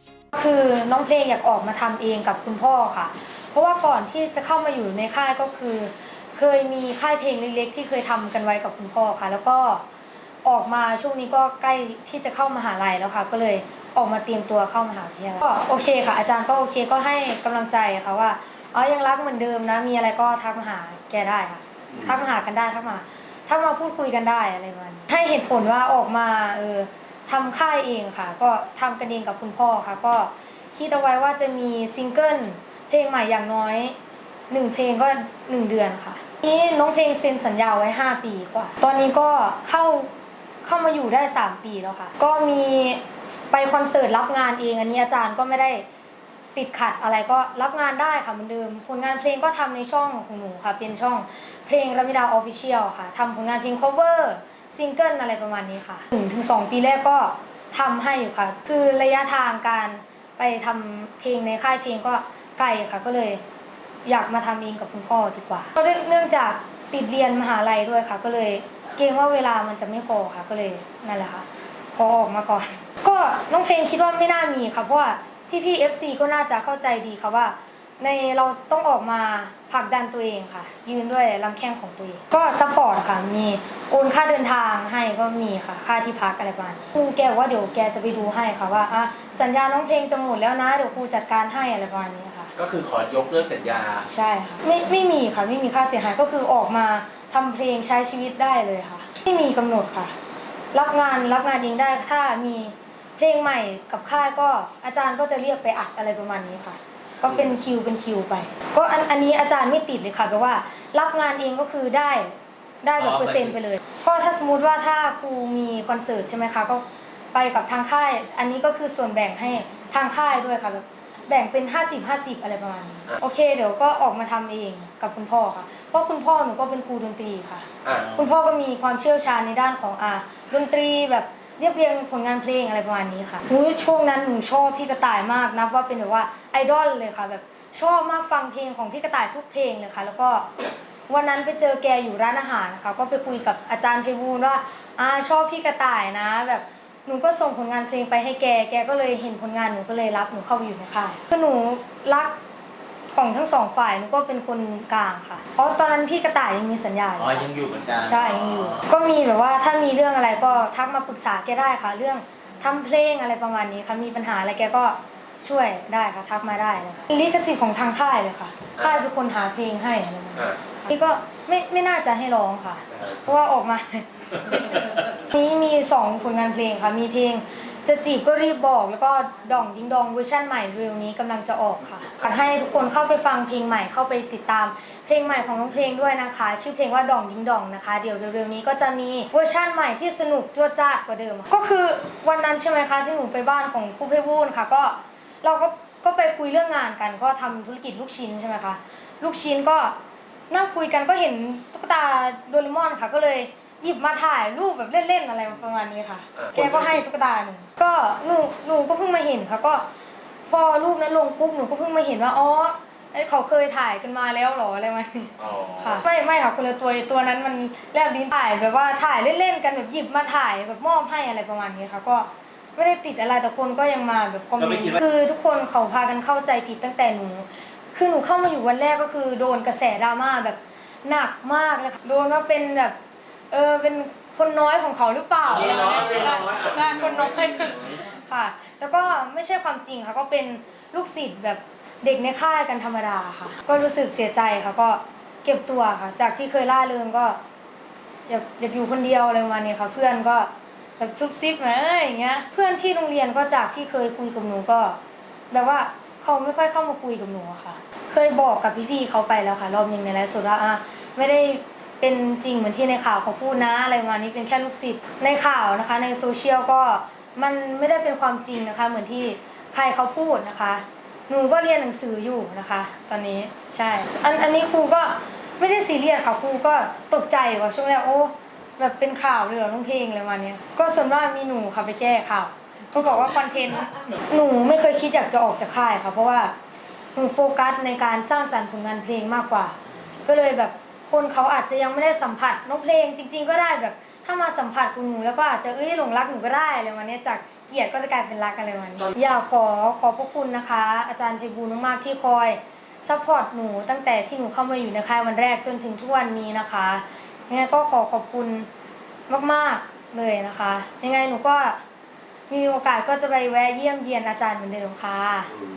คือน้องเพลงอยากออกมาทำเองกับคุณพ่อค่ะ เพราะว่าก่อนที่จะเข้ามาอยู่ในค่ายก็คือ เคยมีค่ายเพลงเล็กๆที่เคยทำกันไว้กับคุณพ่อค่ะ แล้วก็ออกมาช่วงนี้ก็ใกล้ที่จะเข้ามหาลัยแล้วค่ะ ก็เลย ออกมาเตรียมตัวเข้ามหาวิทยาลัยก็โอเคค่ะ อาจารย์ก็โอเคก็ให้กำลังใจค่ะว่าอ๋อยังรักเหมือนเดิมนะ มีอะไรก็ทักมาหาแกได้ค่ะทักมาหากันได้ทักมาทักมาพูดคุยกันได้อะไรประมาณนี้ให้เหตุผลว่าออกมาเออทำค่ายเองค่ะ ก็ทำกันเองกับคุณพ่อค่ะ ก็คิดเอาไว้ว่าจะมีซิงเกิลเพลงใหม่อย่างน้อยหนึ่งเพลงก็หนึ่งเดือนค่ะนี่น้องเพลงเซ็นสัญญาไว้ 5 ปีกว่า ตอนนี้ก็เข้าเข้ามาอยู่ได้ 3 ปีแล้วค่ะ ก็มี ไปคอนเสิร์ตรับงานเอง อันนี้อาจารย์ก็ไม่ได้ติดขัดอะไรก็รับงานได้ค่ะเหมือนเดิม ผลงานเพลงก็ทำในช่องของหนูค่ะ เป็นช่องเพลงรมิดาออฟฟิเชียลค่ะทำผลงานเพลง cover ซิงเกิลอะไรประมาณนี้ค่ะถึงถึงสองปีแรกก็ทำให้อยู่ค่ะ คือระยะทางการไปทำเพลงในค่ายเพลงก็ไกลค่ะ ก็เลยอยากมาทำเองกับคุณพ่อดีกว่าก็เนื่องจากติดเรียนมหาลัยด้วยค่ะ ก็เลยเกรงว่าเวลามันจะไม่พอค่ะ ก็เลยนั่นแหละค่ะ พอออกมาก่อน ก็น้องเพลงคิดว่าไม่น่ามีค่ะเพราะว่าพี่ๆ FC ก็น่าจะเข้าใจดีค่ะว่า ในเราต้องออกมาผลักดันตัวเองค่ะ ยืนด้วยลำแข้งของตัวเอง ก็ซัพพอร์ตค่ะ มีโอนค่าเดินทางให้ก็มีค่ะ ค่าที่พักอะไรประมาณนี้ครูแกบอกว่าเดี๋ยวแกจะไปดูให้ค่ะว่าอะสัญญาน้องเพลงจะหมดแล้วนะ เดี๋ยวครูจัดการให้อะไรประมาณนี้ค่ะ ก็คือขอยกเลิกสัญญา ใช่ค่ะไม่ไม่มีค่ะไม่มีค่าเสียหายก็คือออกมาทำเพลงใช้ชีวิตได้เลยค่ะ ไม่มีกำหนดค่ะ รับงานรับงานเองได้ถ้ามีเพลงใหม่กับค่ายก็อาจารย์ก็จะเรียกไปอัดอะไรประมาณนี้ค่ะ ก็เป็นคิวเป็นคิวไป ก็อันอันนี้อาจารย์ไม่ติดเลยค่ะแปลว่า รับงานเองก็คือได้ได้แบบเปอร์เซ็นต์ไปเลย ก็ถ้าสมมติว่าถ้าครูมีคอนเสิร์ตใช่ไหมคะก็ไปกับทางค่าย อันนี้ก็คือส่วนแบ่งให้ทางค่ายด้วยค่ะแบบ แบ่งเป็น 50 50 อะไรประมาณนี้โอเค เดี๋ยวก็ออกมาทำเองกับคุณพ่อค่ะ เพราะคุณพ่อหนูก็เป็นครูดนตรีค่ะ อะคุณพ่อก็มีความเชี่ยวชาญในด้านของอ่าดนตรีแบบเรียบเรียงผลงานเพลงอะไรประมาณนี้ค่ะหูช่วงนั้นหนูชอบพี่กระต่ายมากนับว่าเป็นแบบว่าไอดอลเลยค่ะแบบชอบมากฟังเพลงของพี่กระต่ายทุกเพลงเลยค่ะ แล้วก็ วันนั้นไปเจอแกอยู่ร้านอาหารนะคะก็ไปคุยกับอาจารย์เพบูลย์ว่าอ่าชอบพี่กระต่ายนะ แบบ หนูก็ส่งผลงานเพลงไปให้แก แกก็เลยเห็นผลงานหนูก็เลยรับหนูเข้าไปอยู่ในค่ายคือหนูรักของทั้งสองฝ่ายหนูก็เป็นคนกลางค่ะ เพราะตอนนั้นพี่กระต่ายยังมีสัญญาอยู่อ๋อค่ะยังอยู่เหมือนกันใช่ยังอยู่ ก็มีแบบว่าถ้ามีเรื่องอะไรก็ทักมาปรึกษาแกได้ค่ะ เรื่องทำเพลงอะไรประมาณนี้ค่ะ มีปัญหาอะไรแกก็ช่วยได้ค่ะทักมาได้เลยค่ะลิขสิทธิ์ของทางค่ายเลยค่ะ ค่ายเป็นคนหาเพลงให้อะไรประมาณนี้อะนี่ก็ไม่ไม่น่าจะให้ร้องค่ะ เพราะว่าออกมา นี้มีสองผลงานเพลงค่ะ มีเพลงจะจีบก็รีบบอกแล้วก็ดองดิ้งดองเวอร์ชันใหม่เร็วนี้กำลังจะออกค่ะอยากให้ทุกคนเข้าไปฟังเพลงใหม่เข้าไปติดตาม เพลงใหม่ของน้องเพลงด้วยนะคะ ชื่อเพลงว่าดองดิ้งดองนะคะ เดี๋ยวเร็วๆนี้ก็จะมีเวอร์ชันใหม่ที่สนุกจ้วจ้าดกว่าเดิม ก็คือวันนั้นใช่ไหมคะที่หนูไปบ้านของครูเพบูลย์ค่ะก็เราก็ก็ไปคุยเรื่องงานกัน ก็ทำธุรกิจลูกชิ้นใช่ไหมคะลูกชิ้นก็นั่งคุยกันก็เห็นตุ๊กตาโดเรมอนค่ะก็เลย หยิบมาถ่ายรูปแบบเล่นๆอะไรประมาณนี้ค่ะ อะแกก็ให้ตุ๊กตาหนึ่งก็หนูหนูก็เพิ่งมาเห็นค่ะก็พอรูปนั้นลงปุ๊บหนูก็เพิ่งมาเห็นว่าอ๋อเอ้ยเขาเคยถ่ายกันมาแล้วเหรออะไรมาณนี้อ๋อค่ะไม่ไม่ค่ะคนละตัวตัวนั้นมันแลบลิ้นถ่ายแบบว่าถ่ายเล่นๆกันแบบหยิบมาถ่ายแบบมอบให้อะไรประมาณนี้ค่ะ ก็ไม่ได้ติดอะไรแต่คนก็ยังมาแบบคอมเมนต์คือทุกคนเขาพากันเข้าใจผิดตั้งแต่หนู คือหนูเข้ามาอยู่วันแรกก็คือโดนกระแสดราม่าแบบหนักมากเลยค่ะโดนว่าเป็นแบบ เออเป็นคนน้อยของเขาหรือเปล่ามีน้อยมีน้อยใช่คนน้อยค่ะ แล้วก็ไม่ใช่ความจริงค่ะก็เป็นลูกศิษย์แบบเด็กในค่ายกันธรรมดาค่ะ ก็รู้สึกเสียใจค่ะก็เก็บตัวค่ะ จากที่เคยล่าเริงก็อยากอยากอยู่คนเดียวอะไรประมาณนี้ค่ะ เพื่อนก็แบบซุบซิบมาเอ้ยอย่างเงี้ย เพื่อนที่โรงเรียนก็จากที่เคยคุยกับหนูก็ แบบว่าเขาไม่ค่อยเข้ามาคุยกับหนูอะค่ะ เคยบอกกับพี่ๆเขาไปแล้วค่ะ รอบหนึงในไลฟ์สดว่าอะไม่ได้ เป็นจริงเหมือนที่ในข่าวเขาพูดนะอะไรประมาณนี้เป็นแค่ลูกศิษย์ในข่าวนะคะ ในโซเชียลก็มันไม่ได้เป็นความจริงนะคะ เหมือนที่ใครเขาพูดนะคะ หนูก็เรียนหนังสืออยู่นะคะ ตอนนี้ใช่อันอันนี้ครูก็ไม่ได้ซีเรียสค่ะครูก็ตกใจว่าช่วงแรกโอ้แบบเป็นข่าวเลยเหรอน้องเพลงอะไรมาเนี้ยก็ส่วนมากมีหนูค่ะไปแก้ข่าวก็บอกว่าคอนเทนต์หนูไม่เคยคิดอยากจะออกจากค่ายค่ะ เพราะว่าหนูโฟกัสในการสร้างสรรค์ผลงานเพลงมากกว่า ก็เลยแบบ คนเขาอาจจะยังไม่ได้สัมผัสน้องเพลงจริง ๆ ก็ได้แบบถ้ามาสัมผัสกับหนูแล้วก็อาจจะเอ้ยหลงรักหนูก็ได้อะไรวันนี้ยจากเกลียดก็จะกลายเป็นรักอะไรวันนี้อยากขอขอบพระคุณนะคะ อาจารย์ไพบูลย์มากๆที่คอยซัพพอร์ตหนูตั้งแต่ที่หนูเข้ามาอยู่ในค่ายวันแรกจนถึงทุกวันนี้นะคะยังไงก็ขอขอบคุณมากๆเลยนะคะ ยังไงหนูก็มีโอกาสก็จะไปแวะเยี่ยมเยียนอาจารย์เหมือนเดิมค่ะ